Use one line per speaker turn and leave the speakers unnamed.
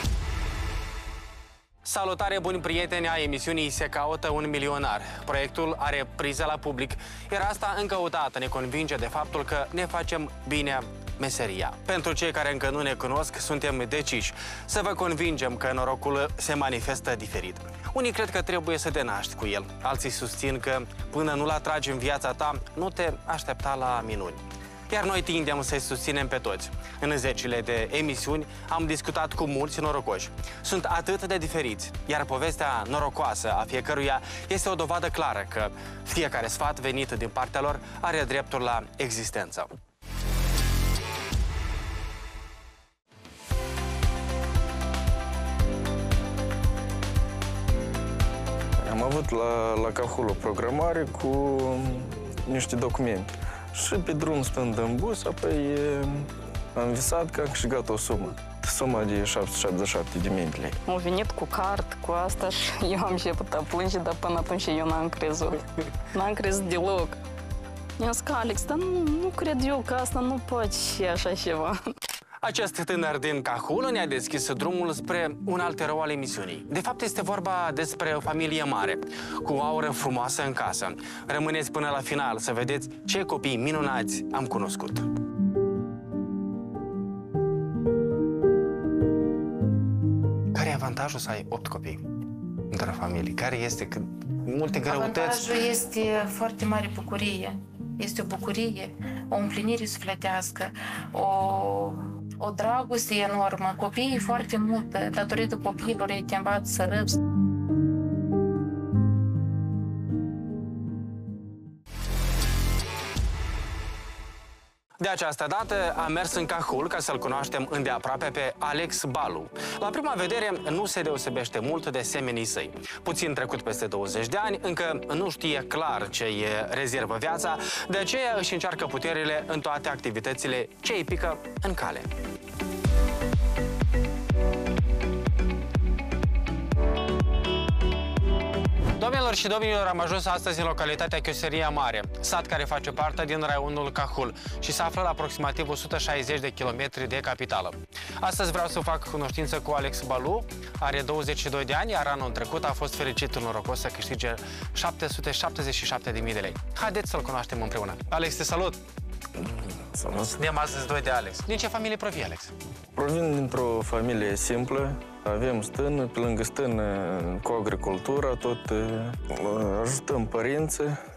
Salutare, buni prieteni a emisiunii Se caută un milionar. Proiectul are priză la public, iar asta încă o dată ne convinge de faptul că ne facem bine meseria. Pentru cei care încă nu ne cunosc, suntem deciși să vă convingem că norocul se manifestă diferit. Unii cred că trebuie să te naști cu el, alții susțin că până nu-l atragi în viața ta, nu te aștepta la minuni. Iar noi tindem să-i susținem pe toți. În zecile de emisiuni am discutat cu mulți norocoși. Sunt atât de diferiți, iar povestea norocoasă a fiecăruia este o dovadă clară că fiecare sfat venit din partea lor are dreptul la existență.
Am avut la, la Cahul o programare cu niște documente. Și pe drum, stând în bus, apoi e, am visat că am câștigat o sumă. Suma de 777 de mii de lei.
Au venit cu cart, cu asta și eu am început a plânge, dar până atunci eu n-am crezut. N-am crezut deloc. Eu zic, Alex, dar nu, nu cred eu că asta nu poate fi așa ceva.
Acest tânăr din Cahul ne-a deschis drumul spre un alt erou al emisiunii. De fapt, este vorba despre o familie mare, cu o aură frumoasă în casă. Rămâneți până la final să vedeți ce copii minunați am cunoscut. Care e avantajul să ai 8 copii într-o familie? Care este că multe greutăți?
Avantajul este foarte mare bucurie. Este o bucurie, o împlinire sufletească, o, o dragoste enormă. Copiii foarte mult, datorită copiilor, ei te învață să râzi.
De această dată am mers în Cahul ca să-l cunoaștem îndeaproape pe Alex Balu. La prima vedere nu se deosebește mult de semenii săi. Puțin trecut peste 20 de ani, încă nu știe clar ce îi rezervă viața, de aceea își încearcă puterile în toate activitățile ce îi pică în cale. Doamnelor și domnilor, am ajuns astăzi în localitatea Chioseria Mare, sat care face parte din raionul Cahul și se află la aproximativ 160 de kilometri de capitală. Astăzi vreau să fac cunoștință cu Alex Balu, are 22 de ani, iar anul trecut a fost fericit în norocos să câștige 777.000 de lei. Haideți să-l cunoaștem împreună. Alex, te salut!
Salut!
Suntem astăzi doi de Alex. Din ce familie provii, Alex?
Provin dintr-o familie simplă. Avem stână, pe lângă stână cu agricultura, tot uh, ajutăm părinții.